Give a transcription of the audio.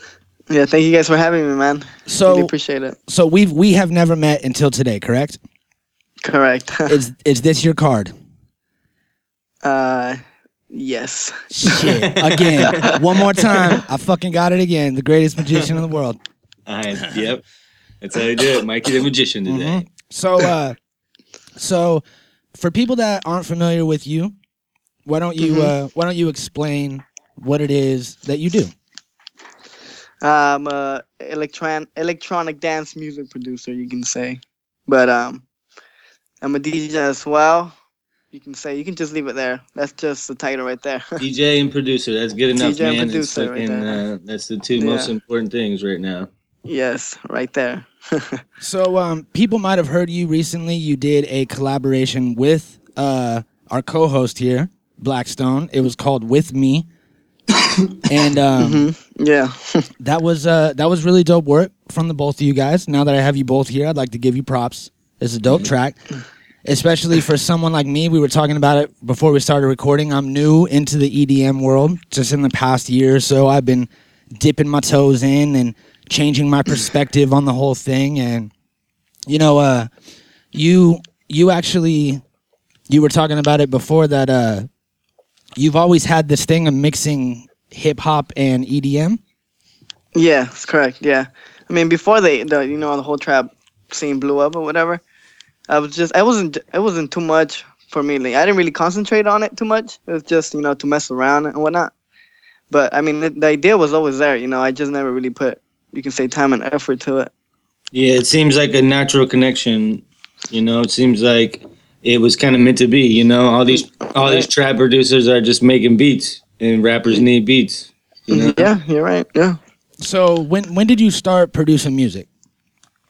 yeah, thank you guys for having me, man. really So, appreciate it. so we've we have never met until today, correct? Correct. Is is this your card? Uh, yes. Shit. Again, one more time. I fucking got it again. The greatest magician in the world. I, yep. That's how you do it. Mikey the Magician today. Mhm. So, uh, so for people that aren't familiar with you, why don't you uh, why don't you explain what it is that you do? I'm a electron electronic dance music producer, you can say. But um, I'm a DJ as well. You can say you can just leave it there. That's just the title right there. DJ and producer. That's good enough, DJ and man. It's producer right there. uh, that's the two most important things right now. yes, right there. So um, people might have heard you recently. You did a collaboration with uh, our co-host here, Blackstone. It was called "With Me," and um, yeah. that was uh, that was really dope work from the both of you guys. Now that I have you both here, I'd like to give you props. It's a dope track, especially for someone like me. We were talking about it before we started recording. I'm new into the EDM world. Just in the past year or so, I've been dipping my toes in and changing my perspective on the whole thing. And you know, uh, you you actually you were talking about it before that. Uh, you've always had this thing of mixing hip hop and EDM. Yeah, that's correct. Yeah, I mean before they, the you know the whole trap scene blew up or whatever, I was just I wasn't it wasn't too much for me. Like I didn't really concentrate on it too much. It was just you know to mess around and whatnot. But I mean the, the idea was always there. You know I just never really put you can say time and effort to it. Yeah, it seems like a natural connection. You know, it seems like it was kind of meant to be. You know, all these all these trap producers are just making beats, and rappers need beats. You know, Yeah, you're right. Yeah. So when when did you start producing music?